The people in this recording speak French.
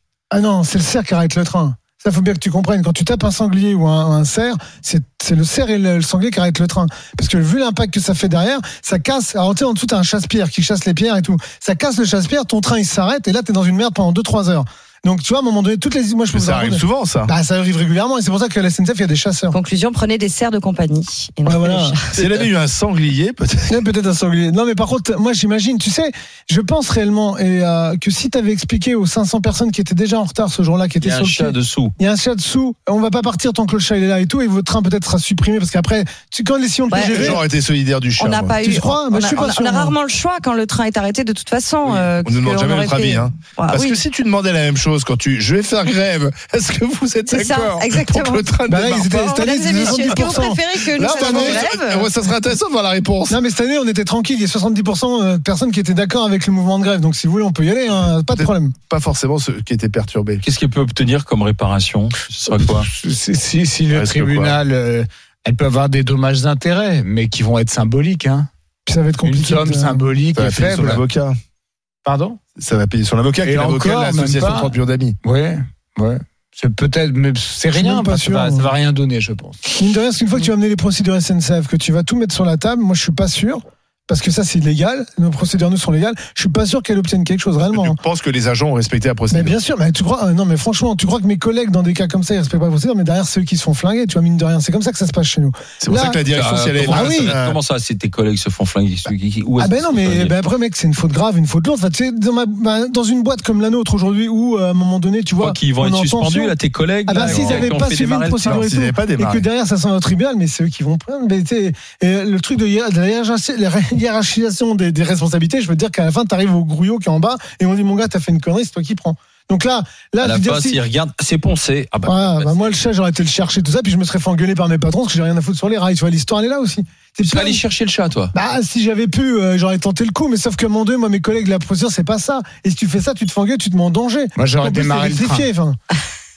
Ah non, c'est le cerf qui arrête le train. Ça, faut bien que tu comprennes. Quand tu tapes un sanglier ou un, un cerf, c'est c'est le cerf et le, le sanglier qui arrêtent le train. Parce que vu l'impact que ça fait derrière, ça casse. Alors, tu sais, en dessous, t'as un chasse-pierre qui chasse les pierres et tout. Ça casse le chasse-pierre, ton train, il s'arrête et là, t'es dans une merde pendant 2-3 heures. Donc, tu vois, à un moment donné, toutes les. Moi, je peux Mais vous en ça arrive raconter. souvent, ça. Bah, ça arrive régulièrement et c'est pour ça que la SNCF, il y a des chasseurs. Conclusion, prenez des cerfs de compagnie. Et non Ouais, pas des voilà. chats. Si elle avait eu un sanglier, peut-être. Ouais, peut-être un sanglier. Non, mais par contre, moi j'imagine, tu sais, je pense réellement et, euh, que si t'avais expliqué aux 500 personnes qui étaient déjà en retard ce jour-là, qui Il y étaient a sur un le chat quai, dessous. il y a un chat dessous, on va pas partir tant que le chat il est là et tout, et votre train peut-être sera supprimé parce qu'après, tu, quand les sillons de Ouais. TGV, Les gens auraient été solidaires du chat. On n'a moi. pas Tu eu. crois on, Moi, a, je suis pas on a- sûr, on a moi. rarement le choix quand le train est arrêté de toute façon. euh, On ne demande que jamais l'on notre aurait avis. fait. Hein. Ouais, Parce oui. que si tu demandais la même chose quand tu je vais faire grève, est-ce que vous êtes C'est ça, d'accord exactement. pour que le train ne Bah là, démarre ils étaient- pas c'était- Mesdames et messieurs, est-ce que vous 70%. préférez que nous Là, soyons en cette grève année, ça serait intéressant de voir la réponse. Non mais cette année on était tranquille, il y a 70% de euh, personnes qui étaient d'accord avec le mouvement de grève, donc si vous voulez on peut y aller, hein, pas de Peut-être- problème. Pas forcément ceux qui étaient perturbés. Qu'est-ce qu'elle peut obtenir comme réparation Ce sera quoi Si, si- si le Reste tribunal, euh, elle peut avoir des dommages d'intérêt, mais qui vont être symboliques. Hein. Puis ça va être Une compliqué. somme de- symbolique Ça et va payer son faible. avocat. Pardon Ça va payer son avocat, qui Et est l'avocat de encore, même l'association pas. 30 millions d'amis. Ouais, ouais. C'est peut-être, mais c'est Je suis rien, même pas parce que sûr, hein. ça va- moi. ça va rien donner, je pense. Mine de rien, parce qu'une fois que tu vas amener les procédures SNCF, que tu vas tout mettre sur la table, moi je suis pas sûr, parce que ça c'est illégal, nos procédures nous sont légales, je suis pas sûr qu'elles obtiennent quelque chose réellement. Je hein. pense que les agents ont respecté la Mais procédure. bien sûr, mais tu crois, euh, non, mais franchement, tu crois que mes collègues dans des cas comme ça, ils respectent pas la procédure, mais derrière ceux qui se font flinguer, tu vois, mine de rien, c'est comme ça que ça se passe chez nous. C'est pour Là- ça que la direction, si elle avait comment, Ah oui. ça, comment ça, c'est tes collègues se font flinguer ceux qui- qui- où est-ce Ah ben que non, ça se mais fait ben après, mec, c'est une faute grave, une faute lourde. Enfin, tu sais, dans, ma- ma- dans une boîte comme la nôtre aujourd'hui, où euh, à un moment donné, tu Je vois, crois qu'ils vont on être est en suspendus, tension. là, tes collègues. Ah bah, là, s'ils qui- avaient qui ont pas fait suivi démarrer le une procédure train. et s'ils n'avaient pas et que démarré. derrière ça sent au tribunal, mais c'est eux qui vont prendre. Mais tu sais, et le truc de hiér- de la hiérarchi- la hiérarchisation des, des responsabilités, je veux te dire qu'à la fin, t'arrives au grouillot qui est en bas et on dit mon gars, t'as fait une connerie, c'est toi qui prends. Donc là, là, À je la veux dire, fin, si- s'ils regardent, c'est poncé. Ah bah, Voilà, bah, bah moi le chat j'aurais été le chercher tout ça puis je me serais fait engueuler par mes patrons parce que j'ai rien à foutre sur les rails tu vois l'histoire elle est là aussi c'est tu vas plein aller de- chercher le chat, toi. bah si j'avais pu euh, j'aurais tenté le coup mais sauf que mon dieu moi mes collègues la procédure c'est pas ça et si tu fais ça tu te fais engueuler tu te mets en danger Moi, En j'aurais plus, démarré c'est le train. électrifié, enfin.